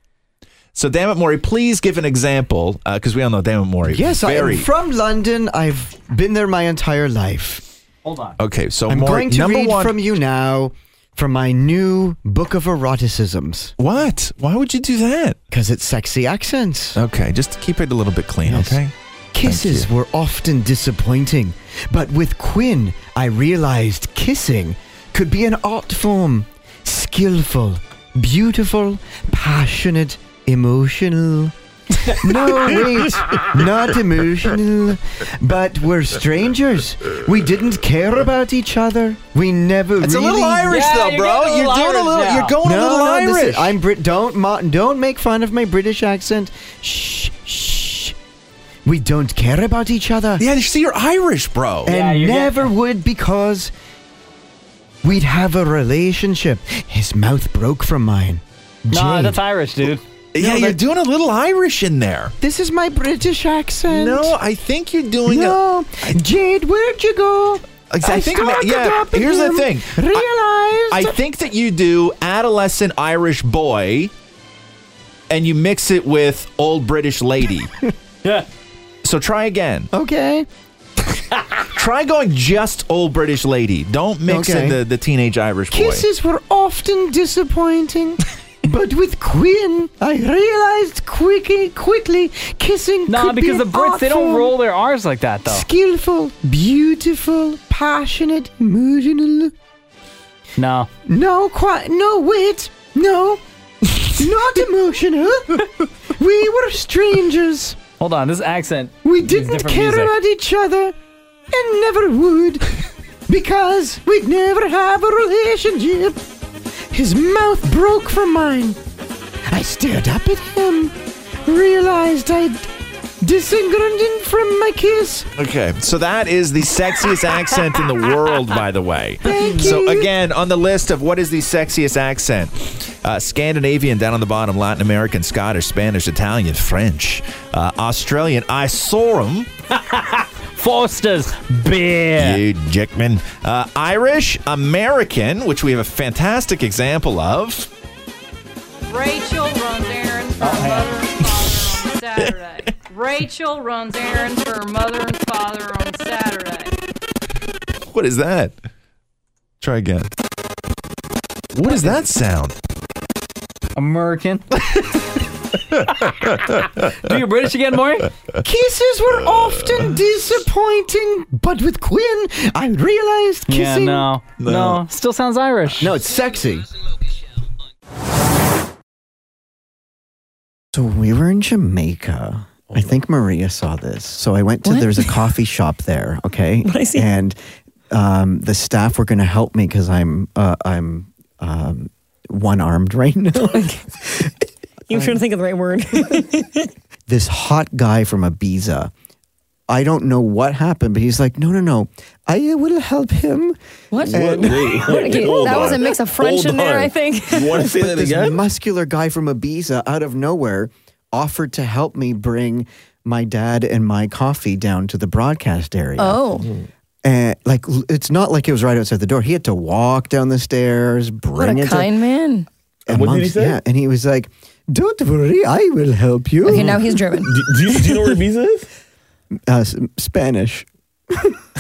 So, damn it, Maury, please give an example because we all know damn it, Maury. Yes, very. I am from London. I've been there my entire life. Hold on. Okay, so I'm Maury, going to number read one. from you now from my new book of eroticisms. What? Why would you do that? Because it's sexy accents. Okay, just keep it a little bit clean, okay? Kisses were often disappointing, but with Quinn, I realized kissing could be an art form. Skillful, beautiful, passionate, emotional. no, wait, not emotional. But we're strangers. We didn't care about each other. We never It's a really. little Irish, Yeah, though, you're bro. getting a little You're doing a Irish little- now. you're going a No, little no, this is- Irish. I'm Brit. Don't mo- don't make fun of my British accent. Shh, shh. We don't care about each other. Yeah, you see, you're Irish, bro. And Yeah, you're never would because we'd have a relationship. His mouth broke from mine. Nah, Jay. that's Irish, dude. yeah, you're doing a little Irish in there. This is my British accent. No, I think you're doing a- no. Jade, where'd you go? I think that- yeah. Here's the thing. Realized. I think that you do adolescent Irish boy, and you mix it with old British lady. yeah. So try again. Okay. try going just old British lady. Don't mix Okay. in the, the teenage Irish boy. Kisses were often disappointing. But with Quinn, I realized quickly, quickly kissing. Nah, could be because the an Brits art they don't form. roll their R's like that though. Skillful, beautiful, passionate, emotional. No. No, quite. No, wait. No. Not emotional. we were strangers. Hold on, this accent. We is didn't different care music. about each other and never would because we'd never have a relationship. His mouth broke from mine. I stared up at him, realized I'd disengaged from my kiss. Okay, so that is the sexiest accent in the world, by the way. Thank So you. again, on the list of what is the sexiest accent, uh, Scandinavian down on the bottom, Latin American, Scottish, Spanish, Italian, French, uh, Australian. I saw him. Foster's beer. You Jickman. Uh, Irish, American, which we have a fantastic example of. Rachel runs errands for her mother and father on Saturday. Rachel runs errands for her mother and father on Saturday. What is that? Try again. What is that sound? American. Do your British again, Maury? Kisses were Uh. often disappointing, but with Quinn, I realized Yeah, kissing. no. No. Still sounds Irish. No, it's sexy. So we were in Jamaica. Oh. I think Maria saw this. So I went to What? there's a coffee shop there. Okay, What I see? and um, the staff were going to help me because I'm uh, I'm um, one armed right now. You were trying to think of the right word. this hot guy from Ibiza. I don't know what happened, but he's like, no, no, no. I will help him. What? And- Wait, wait, Okay, hold that was on. a mix of French Hold in there, on. I think. You wanna say But that this again? muscular guy from Ibiza out of nowhere offered to help me bring my dad and my coffee down to the broadcast area. Mm. Oh. And like, l- it's not like it was right outside the door. He had to walk down the stairs, What bring a it. kind man. to, And what did he say? Yeah, and he was like, "Don't worry, I will help you." Okay, now he's German. Do- do, you know where Ibiza is? Uh, s- Spanish.